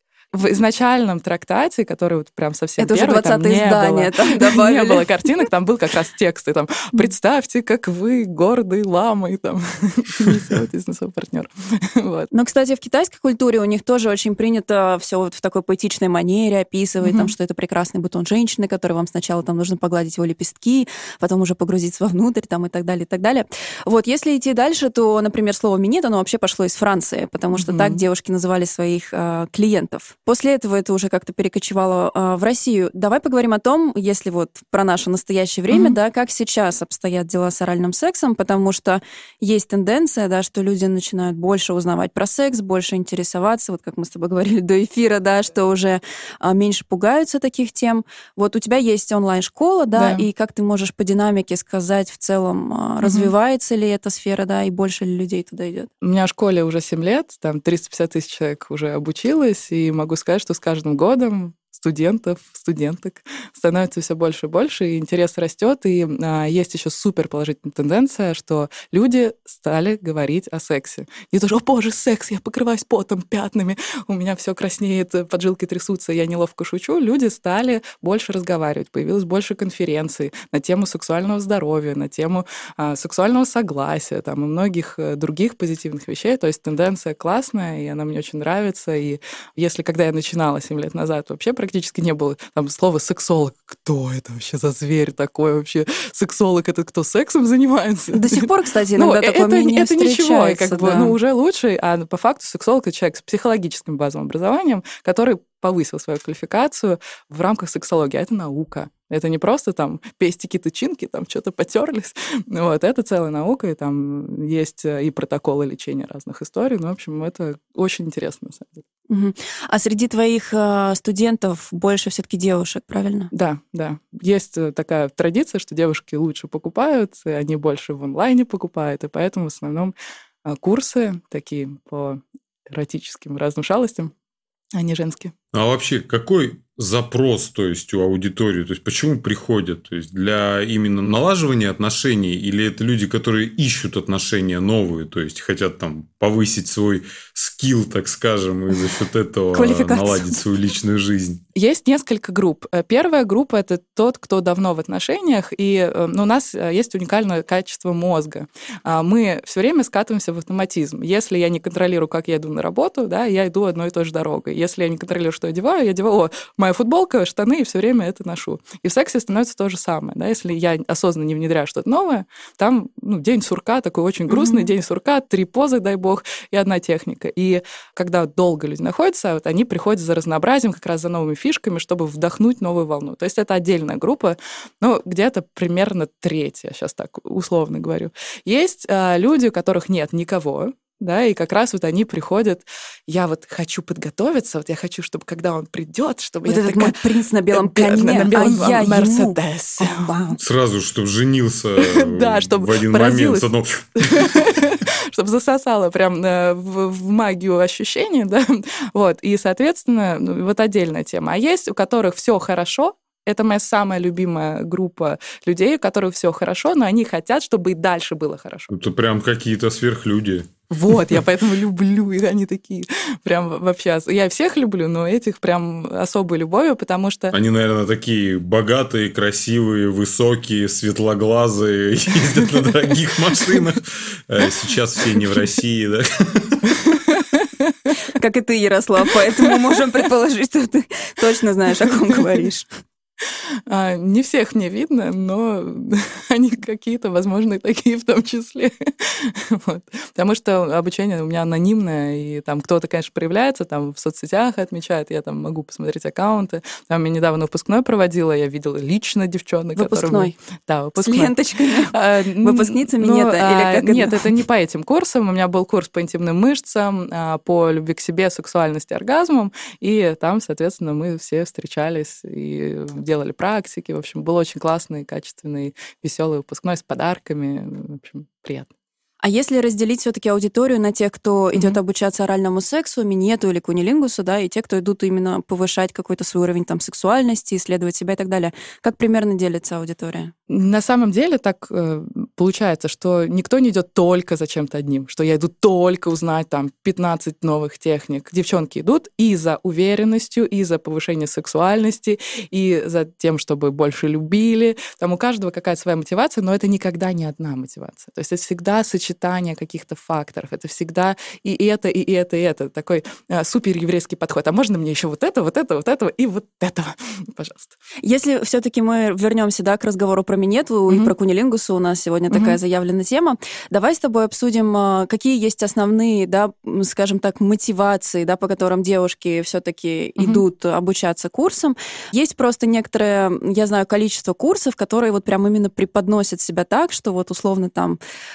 в изначальном трактате, который вот прям совсем Это первый, уже 20 там издание, там добавили. Не было картинок, там был как раз текст, и там «Представьте, как вы гордый ламой там несетесь на своего партнера». Вот. Но, кстати, в китайской культуре у них тоже очень принято все вот в такой поэтичной манере описывать, там, что это прекрасный бутон женщины, который вам сначала там нужно погладить его лепестки, потом уже погрузиться вовнутрь, там, и так далее, и так далее. Вот, если идти дальше, то, например, слово «минет», оно вообще пошло из Франции, потому что так девушки называли своих э, клиентов. После этого это уже как-то перекочевало э, в Россию. Давай поговорим о том, если вот про наше настоящее время, mm-hmm. да, как сейчас обстоят дела с оральным сексом, потому что есть тенденция, да, что люди начинают больше узнавать про секс, больше интересоваться, вот как мы с тобой говорили до эфира, да, что уже э, меньше пугаются таких тем. Вот у тебя есть онлайн-школа, да, да, и как ты можешь по динамике сказать в целом, э, mm-hmm. развивается ли эта сфера, да, и больше ли людей туда идет? У меня в школе уже 7 лет, там 350 тысяч человек уже обучилось, и могу сказать, что с каждым годом студентов, студенток становится все больше и больше, и интерес растет, и а, есть еще супер положительная тенденция, что люди стали говорить о сексе. И тоже, о боже, секс, я покрываюсь потом, пятнами, у меня все краснеет, поджилки трясутся, я неловко шучу. Люди стали больше разговаривать, появилось больше конференций на тему сексуального здоровья, на тему а, сексуального согласия, там, и многих э, других позитивных вещей. То есть тенденция классная, и она мне очень нравится. И если, когда я начинала 7 лет назад, вообще про практически не было. Там слово сексолог. Кто это вообще за зверь такой вообще? Сексолог это кто сексом занимается? До сих пор, кстати, иногда ну, такое это, мнение это ничего, как да. бы, ну уже лучше, а по факту сексолог это человек с психологическим базовым образованием, который повысил свою квалификацию в рамках сексологии. А это наука. Это не просто там пестики-тычинки, там что-то потерлись. Вот, это целая наука, и там есть э, и протоколы лечения разных историй. Ну, в общем, это очень интересно, на самом деле. Угу. А среди твоих э, студентов больше все-таки девушек, правильно? Да, да. Есть э, такая традиция, что девушки лучше покупают, и они больше в онлайне покупают, и поэтому в основном курсы такие по эротическим разным шалостям, они женские. А вообще, какой запрос, то есть у аудитории, то есть почему приходят, то есть для именно налаживания отношений или это люди, которые ищут отношения новые, то есть хотят там повысить свой скилл, так скажем, и за счет этого наладить свою личную жизнь? Есть несколько групп. Э, первая группа — это тот, кто давно в отношениях, и э, ну, у нас э, есть уникальное качество мозга. А, мы все время скатываемся в автоматизм. Если я не контролирую, как я иду на работу, да, я иду одной и той же дорогой. Если я не контролирую, что я одеваю, я одеваю, о, моя футболка, штаны, и все время это ношу. И в сексе становится то же самое. Да? Если я осознанно не внедряю что-то новое, там ну, день сурка, такой очень грустный mm-hmm. день сурка, три позы, дай бог, и одна техника. И когда долго люди находятся, вот они приходят за разнообразием, как раз за новыми фишками, чтобы вдохнуть новую волну. То есть это отдельная группа, ну, где-то примерно третья, сейчас так условно говорю. Есть а, люди, у которых нет никого, да, и как раз вот они приходят, я вот хочу подготовиться, вот я хочу, чтобы когда он придет, чтобы вот я этот такая... мой принц на белом коне, на, на белом а я Мерседесе. Сразу, чтобы женился да, чтобы в один момент. Чтобы засосало прям э, в магию ощущений, да, вот, и, соответственно, ну, вот отдельная тема. А есть, у которых все хорошо, это моя самая любимая группа людей, у которых все хорошо, но они хотят, чтобы и дальше было хорошо. Это прям какие-то сверхлюди. Вот, я поэтому люблю их, они такие прям вообще... Я всех люблю, но этих прям особой любовью, потому что... Они, наверное, такие богатые, красивые, высокие, светлоглазые, ездят на дорогих машинах. Э, сейчас все не в России, да? Как и ты, Ярослав, поэтому можем предположить, что ты точно знаешь, о ком говоришь. А, не всех мне видно, но они какие-то, возможно, и такие в том числе. вот. Потому что обучение у меня анонимное, и там кто-то, конечно, проявляется, там в соцсетях отмечает, я там могу посмотреть аккаунты. Там я недавно выпускной проводила, я видела лично девчонок, Выпускной? Которые... Да, выпускной. С ленточками? А, Выпускницами ну, нет? А, или как нет, это не по этим курсам. У меня был курс по интимным мышцам, а, по любви к себе, сексуальности, оргазмам, и там, соответственно, мы все встречались и делали практики. В общем, был очень классный, качественный, веселый выпускной с подарками. В общем, приятно. А если разделить все-таки аудиторию на тех, кто mm-hmm. идет обучаться оральному сексу, минету или кунилингусу, да, и те, кто идут именно повышать какой-то свой уровень там сексуальности, исследовать себя и так далее, как примерно делится аудитория? На самом деле так э, получается, что никто не идет только за чем-то одним, что я иду только узнать там 15 новых техник. Девчонки идут и за уверенностью, и за повышение сексуальности, и за тем, чтобы больше любили. Там у каждого какая-то своя мотивация, но это никогда не одна мотивация. То есть это всегда сочетание каких-то факторов. Это всегда и это, и это, и это. Такой э, супер еврейский подход. А можно мне еще вот это, вот это, вот этого и вот этого? Пожалуйста. Если все-таки мы вернемся да, к разговору про Минету mm-hmm. и про Кунилингусу, у нас сегодня mm-hmm. такая заявленная тема, давай с тобой обсудим, э, какие есть основные, да, скажем так, мотивации, да, по которым девушки все-таки mm-hmm. идут обучаться курсам. Есть просто некоторое, я знаю, количество курсов, которые вот прям именно преподносят себя так, что вот условно там